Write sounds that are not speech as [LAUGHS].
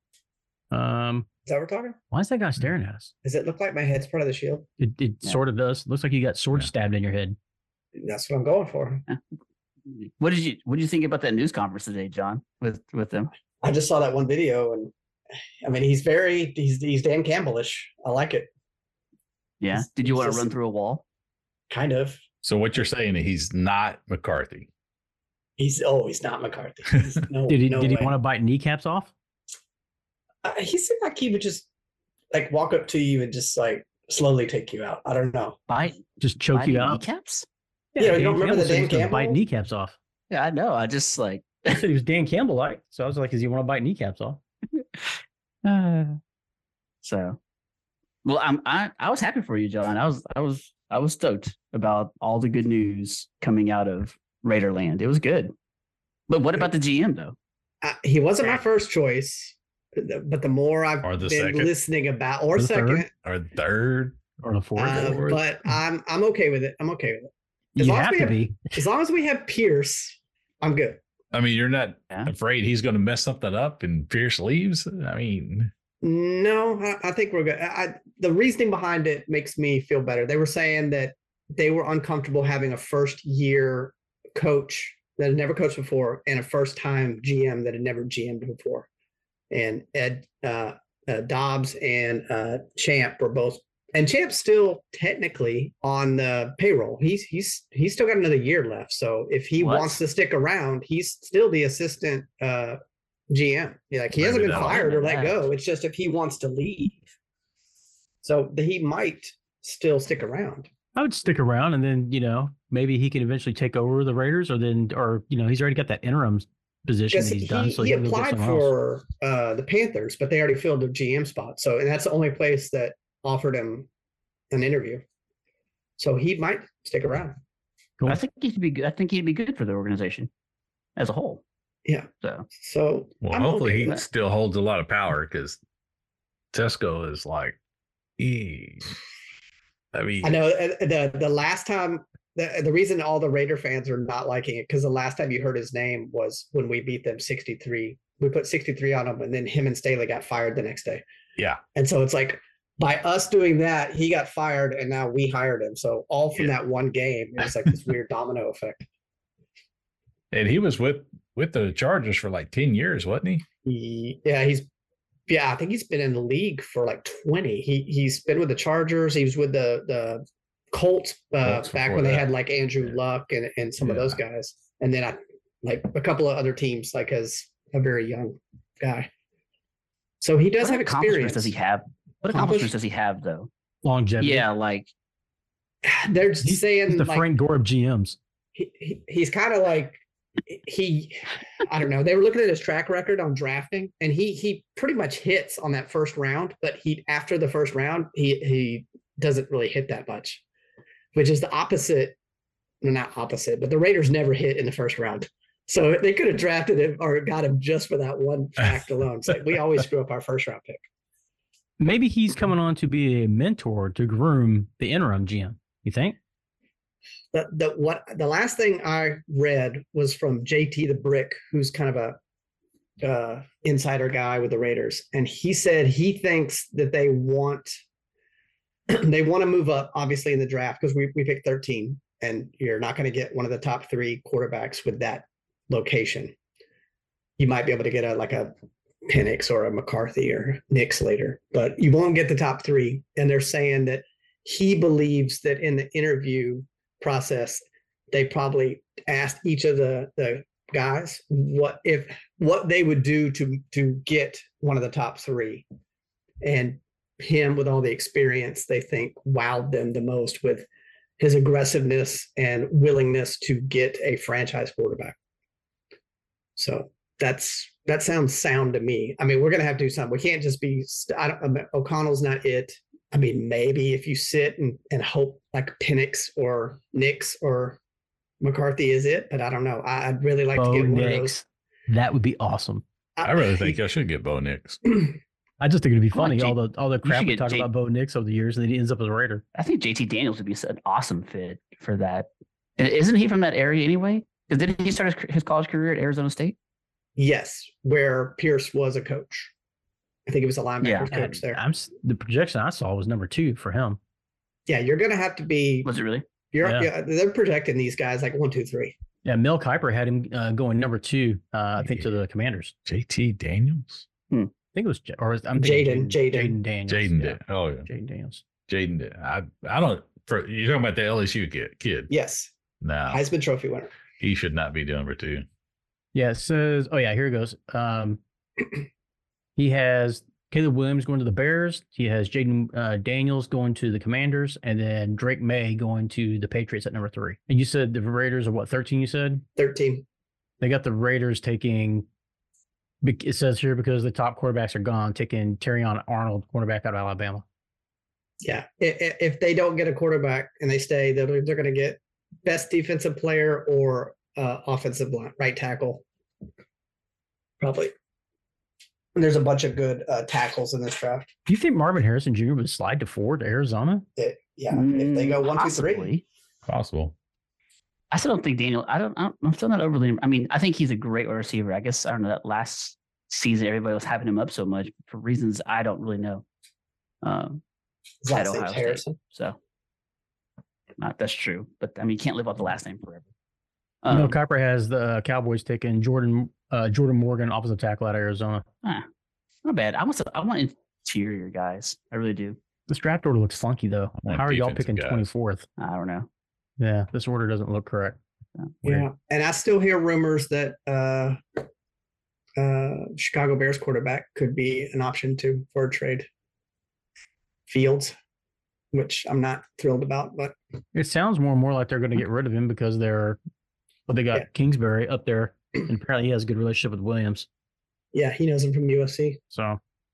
Um, that what we're talking? why is that guy staring at us? Does it look like my head's part of the shield? It, it Yeah. sort of does. Looks like you got sword stabbed in your head. That's what I'm going for. What did you What did you think about that news conference today, John? With with them? I just saw that one video, and I mean, he's very he's he's Dan Campbellish. I like it, Yeah. It's- Did you it's want to just- run through a wall? kind of. So what you're saying is he's not McCarthy. He's oh, he's not McCarthy. [LAUGHS] He's- no, Did he? no did he way. want to bite kneecaps off? Uh, He seemed like he would just like walk up to you and just like slowly take you out. I don't know. Bite, Just choke bite you out? kneecaps? Yeah, you don't remember the said he Dan was gonna Bite Campbell? kneecaps off. Yeah, I know. I just like He said he was Dan Campbell like. So I was like, "Does he want to bite kneecaps off?" Uh, Uh. so. Well, I'm I, I was happy for you, John. I was I was I was stoked about all the good news coming out of Raider Land. It was good. But what about the GM though? Uh, he wasn't my first choice, but the- but the more I've Or the been second. listening about, or Or the third. second, Or third. Or the fourth? uh, fourth. but I'm I'm okay with it. I'm okay with as you long as have we to have- be. it. As long as we have Pierce, I'm good. I mean, you're not Yeah. afraid he's going to mess something up and Pierce leaves. I mean, No, I, I think we're good. I, I- the reasoning behind it makes me feel better. They were saying that they were uncomfortable having a first year coach that had never coached before and a first time GM that had never GM'd before. And Ed uh, uh, Dobbs and uh, Champ were both, and Champ's still technically on the payroll. He's he's he's still got another year left. So if he What? wants to stick around, he's still the assistant uh, GM. Yeah, Like he hasn't Maybe been that'll fired or let happen. go. It's just if he wants to leave. So th- he might still stick around. I would stick around, and then you know maybe he can eventually take over the Raiders, or then or you know he's already got that interim position Yes, that he's he, done, so he he, can go get applied someone else. for uh, the Panthers, but they already filled their GM spot. So and that's the only place that offered him an interview. So he might stick around. Cool. I think he'd be good. I think he'd be good for the organization as a whole. Yeah. So So well, I'm hopefully okay he with that. still holds a lot of power because Tesco is like, "Eh." I mean, I know uh, the the last time the the reason all the Raider fans are not liking it because the last time you heard his name was when we beat them sixty three. We put sixty three on him, and then him and Staley got fired the next day. yeah, And so it's like by us doing that, he got fired, and now we hired him. So all from Yeah. that one game, it's like this weird domino effect. and he was with with the Chargers for like ten years, wasn't he? He- yeah, he's yeah, I think he's been in the league for like twenty. He he's been with the Chargers. He was with the the Colts, uh, Colts back before when they that. had like Andrew Yeah. Luck and and some of those guys, and then I like a couple of other teams, like as a very young guy. So he does what have accomplishments experience. does he have? What accomplishments does he have though? longevity. Yeah, like They're He's- saying he's the like, Frank Gore of GMs. he, he- he's kind of like he i don't know they were looking at his track record on drafting and he he pretty much hits on that first round but he after the first round he he doesn't really hit that much which is the opposite well, not opposite but the raiders never hit in the first round so they could have drafted him or got him just for that one fact alone it's like we always screw up our first round pick Maybe he's coming on to be a mentor to groom the interim GM. You think? the, the what the last thing I read was from JT the Brick, who's kind of a uh, insider guy with the Raiders, and he said he thinks that they want [CLEARS THROAT] they want to move up, obviously in the draft because we we picked thirteen, and you're not going to get one of the top three quarterbacks with that location. You might be able to get a like a Penix or a McCarthy or Nix later, but you won't get the top three. And they're saying that he believes that in the interview process, they probably asked each of the the guys what if what they would do to to get one of the top three, and him with all the experience, they think wowed them the most with his aggressiveness and willingness to get a franchise quarterback. So that's that sounds sound to me. I mean, we're gonna have to do something. We can't just be. St- I don't, I mean, O'Connell's not it. I mean, maybe if you sit and, and hope like Penix or Nix or McCarthy is it, but I don't know. I, I'd really like Bo to get one of Oh, Nix. those. That would be awesome. I really think I should get Bo Nix. I just think it'd be I like funny J- all the all the crap should we get talk J- about Bo Nix over the years, and then he ends up as a Raider. I think JT Daniels would be an awesome fit for that. And isn't he from that area anyway? Because didn't he start his, his college career at Arizona State? Yes, where Pierce was a coach. I think it was a linebackers Yeah. coach there. I'm s- the projection I saw was number two for him. Yeah, you're gonna have to be. Was it really? You're Yeah. yeah. they're projecting these guys like one, two, three. Yeah, Mel Kiper had him uh, going number two. Uh, I think to Yeah. the Commanders. JT Daniels? I think it was J- or was, I'm thinking Jaden, Jaden Jaden. Daniels. Jaden yeah. did. Oh yeah. Jaden Daniels. Jaden did. I I don't for you're talking about the LSU kid kid. Yes, Nah. Heisman Trophy winner. he should not be the number two. Yeah, it says, oh yeah, here it goes. Um, he has Caleb Williams going to the Bears. He has Jaden uh, Daniels going to the Commanders, and then Drake May going to the Patriots at number three. And you said the Raiders are what thirteen? You said Thirteen. they got the Raiders taking. bec- It says here because the top quarterbacks are gone, taking Terrion Arnold, quarterback out of Alabama. Yeah. If, if they don't get a quarterback and they stay, they're, they're going to get best defensive player or uh, offensive line, right tackle. Probably. And there's a bunch of good uh, tackles in this draft. Do you think Marvin Harrison Jr. would slide to four to Arizona? It- yeah. if they go Mm, one, two, three. possibly. Possible. I still don't think Daniel. I don't. I don't I'm still not overly. I mean, I think he's a great wide receiver. I guess I don't know that last season everybody was hyping him up so much for reasons I don't really know. Um, His At last name's Ohio State. Harrison. so not that's true, but I mean, you can't live off the last name forever. Mel Um, Kiper has the uh, Cowboys taking Jordan uh, Jordan Morgan, offensive tackle out of Arizona. not bad. I want. some- I want interior guys. I really do. This draft order looks funky though. want How are y'all defensive picking guys. twenty fourth? I don't know. Yeah, this order doesn't look correct. Weird. Yeah. And I still hear rumors that uh, uh, Chicago Bears quarterback could be an option too for a trade. Fields, which I'm not thrilled about, but It sounds more and more like they're going to get rid of him because they're, well, they got Yeah. Kingsbury up there, and apparently he has a good relationship with Williams. yeah, he knows him from USC. So,